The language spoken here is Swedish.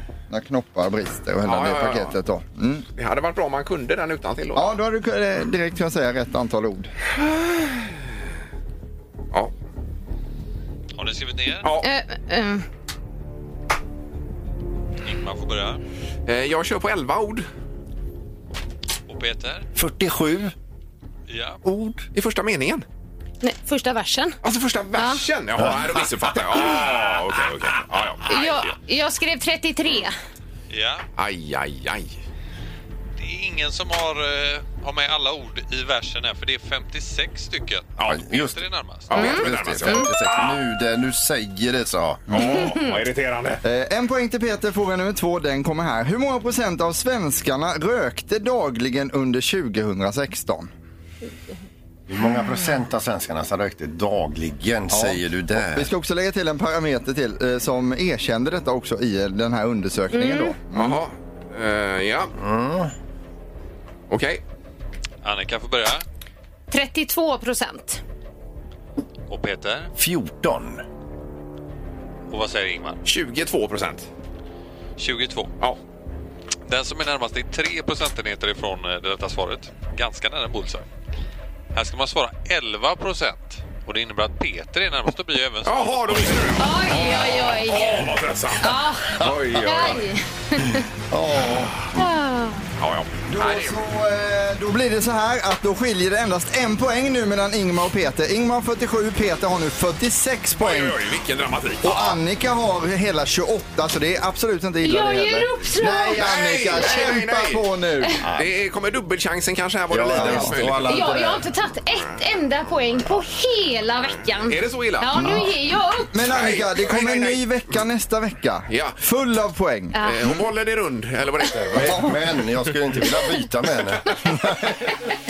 När knoppar brister och hela Ja, det ja, ja, ja. paketet då. Mm. Det hade varit bra om man kunde den utan till. Ja, då hade du eh, direkt kunnat säga rätt antal ord. Ja. Har ni skrivit ner? Ja. Eh, eh, Ingmar får börja. Eh, Jag kör på 11 ord Och Peter? 47 Ja. ord. i första meningen. nej, första versen. Alltså första versen! Ja, ja då missuppfattar jag. Ah, Okej, okej. Ja, ja. Jag, Aj, jag skrev 33. Ja. Aj, aj, aj. Det är ingen som har, eh, har med alla ord i versen här, för det är 56 stycken. Ja, just Peter är närmast. Ja, Mm. Just det, 56. Nu, det, nu säger det så. Åh, vad irriterande. Eh, En poäng till Peter, fråga nummer två, den kommer här. Hur många procent av svenskarna rökte dagligen under 2016? Hur många procent av svenskarna som rökte dagligen säger du Vi där? ska också lägga till en parameter till eh, som erkände detta också i eh, den här undersökningen Mm. då. Jaha. Eh, ja. Mm. Okej. Annika får börja. 32 procent. Och Peter? 14. Och vad säger Ingmar? 22 procent. 22. Ja. Den som är närmast är 3 procentenheter ifrån eh, detta svaret. Ganska nära en bullseye. Här ska man svara 11 procent. Och det innebär att Peter är närmast. Då blir ju även så. Jaha, då visste du. Oj, oj, oj. Åh, vad tröttsamt. Ja, Oj, oj, oj. aj. Ja, ja. Då, Nej, det- så, eh, då blir det så här att då skiljer det endast en poäng nu mellan Ingmar och Peter. Ingmar har 47, Peter har nu 46 Oj, poäng. oj, oj, vilken dramatik. Och Annika har hela 28 så det är absolut inte illa Jag det ger heller. upp, tror jag. Nej Annika, Nej, nej, kämpa nej. på nu! Det kommer dubbelchansen kanske här vad det Ja, lider. ja, om och möjligt. alla- Jag, jag har inte tagit ett enda poäng på hela veckan. Är det så illa? Ja, nu ger jag upp. Men Annika, det Nej, kommer nej, en nej. ny vecka nästa vecka. Ja. Full av poäng. Eh, Hon håller det rund, eller vad det heter. Men- Men jag skulle inte vilja byta med henne.